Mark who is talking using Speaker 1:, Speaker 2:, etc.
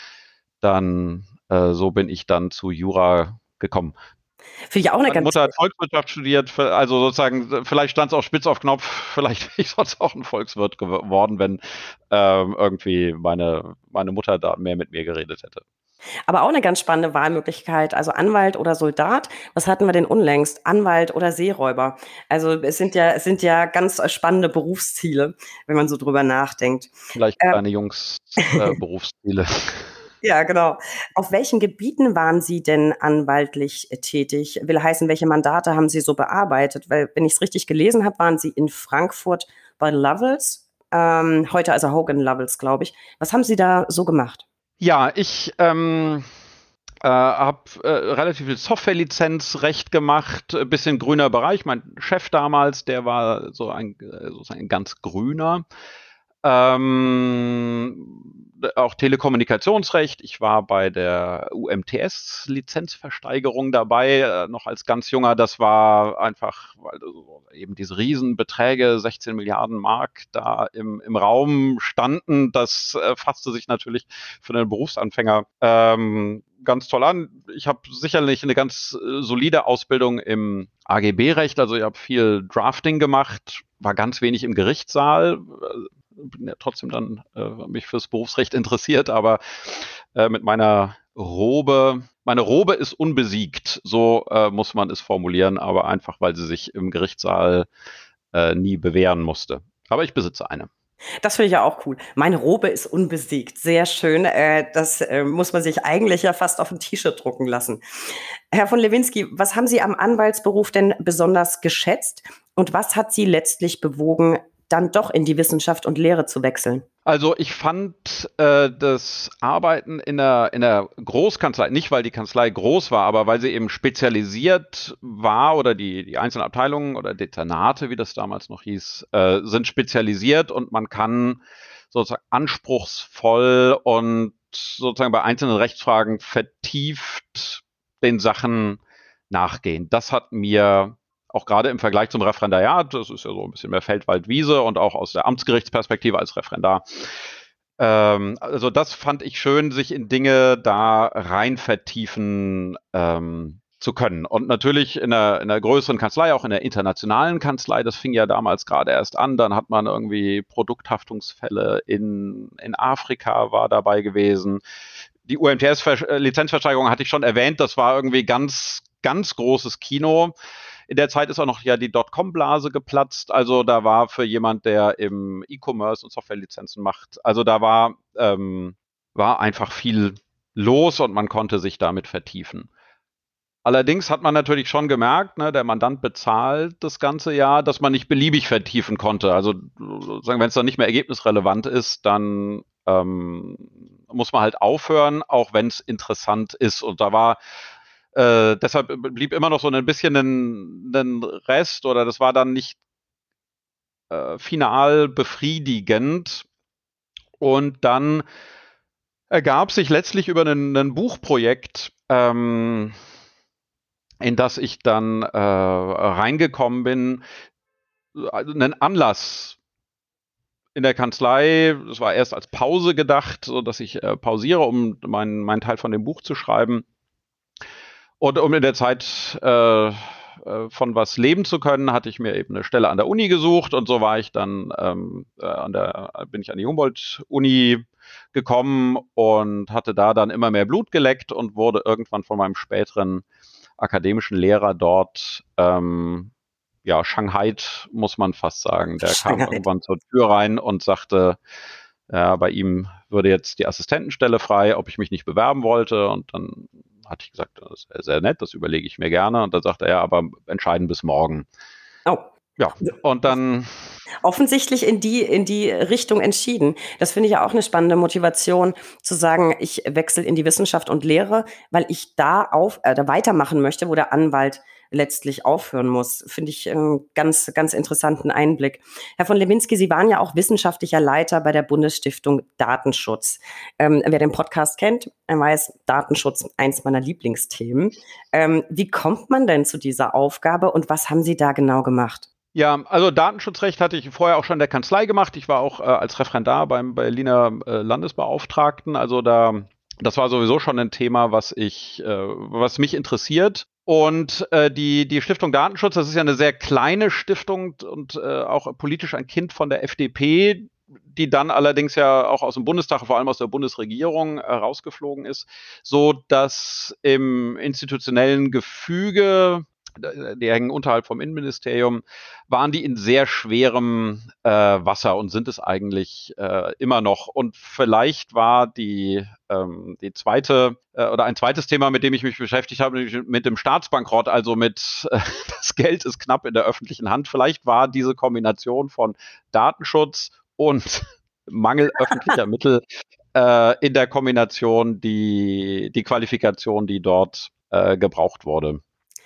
Speaker 1: dann äh, so bin ich dann zu Jura gekommen.
Speaker 2: Finde ich auch eine
Speaker 1: Meine
Speaker 2: ganz
Speaker 1: Mutter hat Volkswirtschaft studiert, also sozusagen, vielleicht stand es auch spitz auf Knopf, vielleicht wäre ich sonst auch ein Volkswirt geworden, wenn ähm, irgendwie meine, meine Mutter da mehr mit mir geredet hätte.
Speaker 2: Aber auch eine ganz spannende Wahlmöglichkeit, also Anwalt oder Soldat. Was hatten wir denn unlängst? Anwalt oder Seeräuber? Also es sind ja, es sind ja ganz spannende Berufsziele, wenn man so drüber nachdenkt.
Speaker 1: Vielleicht ähm, kleine Jungs äh, Berufsziele.
Speaker 2: Ja, genau. Auf welchen Gebieten waren Sie denn anwaltlich tätig? Will heißen, welche Mandate haben Sie so bearbeitet? Weil, wenn ich es richtig gelesen habe, waren Sie in Frankfurt bei Lovells, ähm, heute also Hogan Lovells, glaube ich. Was haben Sie da so gemacht?
Speaker 1: Ja, ich ähm, äh, habe äh, relativ viel Softwarelizenzrecht gemacht, ein bisschen grüner Bereich. Mein Chef damals, der war so ein, äh, sozusagen ein ganz grüner. Ähm, auch Telekommunikationsrecht. Ich war bei der UMTS-Lizenzversteigerung dabei, äh, noch als ganz junger. Das war einfach, weil eben diese Riesenbeträge, 16 Milliarden Mark, da im, im Raum standen. Das äh, fasste sich natürlich für einen Berufsanfänger ähm, ganz toll an. Ich habe sicherlich eine ganz äh, solide Ausbildung im AGB-Recht, also ich habe viel Drafting gemacht, war ganz wenig im Gerichtssaal, bin ja trotzdem dann äh, mich fürs Berufsrecht interessiert, aber äh, mit meiner Robe, meine Robe ist unbesiegt, so äh, muss man es formulieren, aber einfach, weil sie sich im Gerichtssaal äh, nie bewähren musste. Aber ich besitze eine.
Speaker 2: Das finde ich ja auch cool. Meine Robe ist unbesiegt. Sehr schön. Äh, das äh, muss man sich eigentlich ja fast auf ein T-Shirt drucken lassen. Herr von Lewinsky, was haben Sie am Anwaltsberuf denn besonders geschätzt? Und was hat Sie letztlich bewogen, dann doch in die Wissenschaft und Lehre zu wechseln?
Speaker 1: Also ich fand äh, das Arbeiten in der, in der Großkanzlei, nicht weil die Kanzlei groß war, aber weil sie eben spezialisiert war oder die, die einzelnen Abteilungen oder Dezernate, wie das damals noch hieß, äh, sind spezialisiert und man kann sozusagen anspruchsvoll und sozusagen bei einzelnen Rechtsfragen vertieft den Sachen nachgehen. Das hat mir auch gerade im Vergleich zum Referendariat, das ist ja so ein bisschen mehr Feldwald-Wiese und auch aus der Amtsgerichtsperspektive als Referendar, ähm, also das fand ich schön, sich in Dinge da rein vertiefen ähm, zu können. Und natürlich in einer, in einer größeren Kanzlei, auch in der internationalen Kanzlei, das fing ja damals gerade erst an, dann hat man irgendwie Produkthaftungsfälle in, in Afrika war dabei gewesen. Die UMTS-Lizenzversteigerung hatte ich schon erwähnt, das war irgendwie ganz, ganz großes Kino. In der Zeit ist auch noch ja die Dotcom-Blase geplatzt. Also da war für jemand, der im E-Commerce und Softwarelizenzen macht, also da war, ähm, war einfach viel los und man konnte sich damit vertiefen. Allerdings hat man natürlich schon gemerkt, ne, der Mandant bezahlt das ganze Jahr, dass man nicht beliebig vertiefen konnte. Also wenn es dann nicht mehr ergebnisrelevant ist, dann ähm, muss man halt aufhören, auch wenn es interessant ist. Und da war äh, deshalb blieb immer noch so ein bisschen ein, ein Rest oder das war dann nicht äh, final befriedigend. Und dann ergab sich letztlich über ein Buchprojekt, ähm, in das ich dann äh, reingekommen bin, also einen Anlass in der Kanzlei. Das war erst als Pause gedacht, so dass ich äh, pausiere, um meinen mein Teil von dem Buch zu schreiben. Und um in der Zeit äh, äh, von was leben zu können, hatte ich mir eben eine Stelle an der Uni gesucht und so war ich dann ähm, äh, an der, bin ich an die Humboldt-Uni gekommen und hatte da dann immer mehr Blut geleckt und wurde irgendwann von meinem späteren akademischen Lehrer dort ähm, ja, Shanghai muss man fast sagen. Der Shanghai. kam irgendwann zur Tür rein und sagte, ja, bei ihm würde jetzt die Assistentenstelle frei, ob ich mich nicht bewerben wollte. Und dann hatte ich gesagt, das ist sehr nett, das überlege ich mir gerne. Und dann sagte er, ja, aber entscheiden bis morgen. Oh. Ja, und dann.
Speaker 2: Offensichtlich in die, in die Richtung entschieden. Das finde ich ja auch eine spannende Motivation, zu sagen, ich wechsle in die Wissenschaft und Lehre, weil ich da auf, äh, da weitermachen möchte, wo der Anwalt letztlich aufhören muss. Finde ich einen ganz, ganz interessanten Einblick. Herr von Lewinsky, Sie waren ja auch wissenschaftlicher Leiter bei der Bundesstiftung Datenschutz. Ähm, wer den Podcast kennt, weiß, Datenschutz eins meiner Lieblingsthemen. Ähm, wie kommt man denn zu dieser Aufgabe und was haben Sie da genau gemacht?
Speaker 1: Ja, also Datenschutzrecht hatte ich vorher auch schon in der Kanzlei gemacht. Ich war auch äh, als Referendar beim Berliner äh, Landesbeauftragten. Also da, das war sowieso schon ein Thema, was ich, äh, was mich interessiert. Und äh, die, die Stiftung Datenschutz, das ist ja eine sehr kleine Stiftung und äh, auch politisch ein Kind von der FDP, die dann allerdings ja auch aus dem Bundestag, vor allem aus der Bundesregierung herausgeflogen ist, so dass im institutionellen Gefüge die hängen unterhalb vom Innenministerium, waren die in sehr schwerem äh, Wasser und sind es eigentlich äh, immer noch. Und vielleicht war die, ähm, die zweite äh, oder ein zweites Thema, mit dem ich mich beschäftigt habe, mit dem Staatsbankrott, also mit äh, das Geld ist knapp in der öffentlichen Hand. Vielleicht war diese Kombination von Datenschutz und Mangel öffentlicher Mittel äh, in der Kombination die, die Qualifikation, die dort äh, gebraucht wurde.